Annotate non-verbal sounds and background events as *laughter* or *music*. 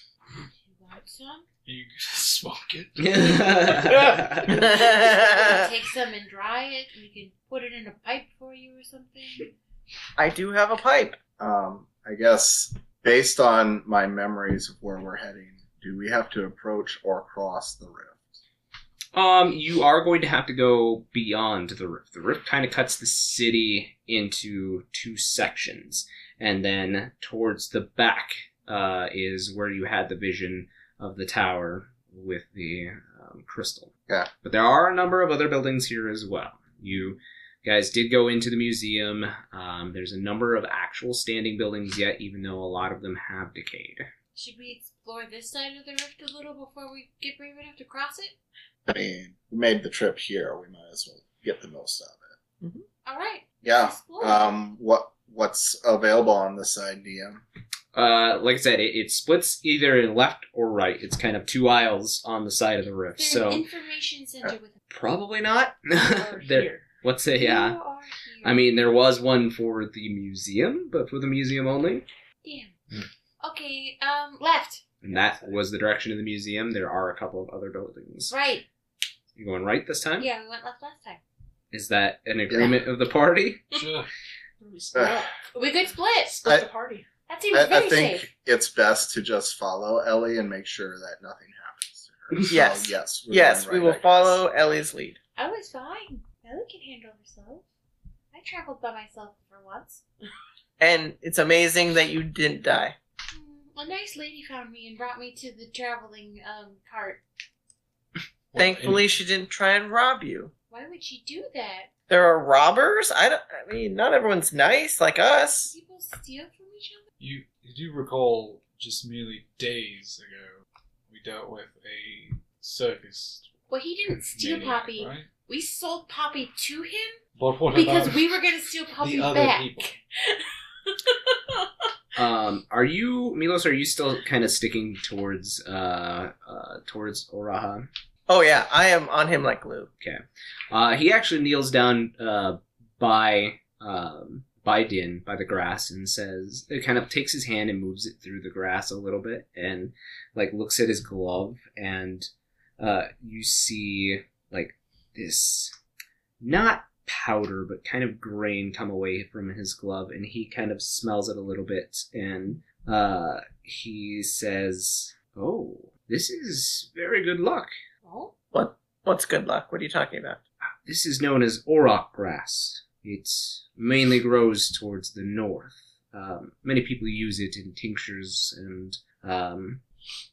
want some? Are *laughs* you gonna smoke it? *laughs* We *laughs* I can take some and dry it. We can put it in a pipe for you or something. do have a pipe. Um, I guess based on my memories of where we're heading, do we have to approach or cross the rift? Um, you are going to have to go beyond the rift. The rift kind of cuts the city into two sections, and then towards the back uh, is where you had the vision of the tower with the um, crystal. Yeah. But there are a number of other buildings here as well. You guys did go into the museum. Um, there's a number of actual standing buildings yet, even though a lot of them have decayed. Should we explore this side of the rift a little before we get brave enough to cross it? I mean, we made the trip here. We might as well get the most out of it. All right. Yeah. Explore. Um, what what's available on this side, DM? uh, like I said, it, it splits either in left or right. It's kind of two aisles on the side of the rift. There's So an information center with a probably not. *laughs* Or there, here. what's it? Yeah. You are here. I mean, there was one for the museum, but for the museum only. damn. Hmm. Okay. Um, left, And that was the direction of the museum. There are a couple of other buildings. right. You going right this time? Yeah, we went left last time. Is that an agreement of the party? Sure. What do *sighs* we split Uh, up? We could split. Split I- the party. That seems I, very I think safe. it's best to just follow Ellie and make sure that nothing happens to her. So, Yes. yes. we're yes, going we right, will I guess. follow Ellie's lead. I was fine. Ellie can handle herself. I traveled by myself for once. And it's amazing that you didn't die. Hmm, A nice lady found me and brought me to the traveling um cart. Well, Thankfully, she didn't try and rob you. Why would she do that? There are robbers. I don't. I mean, not everyone's nice like us. People steal from each other. You you do recall just merely days ago we dealt with a circus. Well, he didn't steal maniac, Poppy. right? We sold Poppy to him But what because about we were gonna steal Poppy the other back. people? Um, are you Milos? Are you still kind of sticking towards uh, uh, towards Oraha? Oh yeah, I am on him like glue. Uh, he actually kneels down uh, by um, by Din by the grass and says, it kind of takes his hand and moves it through the grass a little bit and like looks at his glove and uh, you see like this not powder but kind of grain come away from his glove and he kind of smells it a little bit and uh, he says, "Oh, this is very good luck." Oh, What? What's good luck? What are you talking about? This is known as auroch grass. It mainly grows towards the north. Um, many people use it in tinctures and um,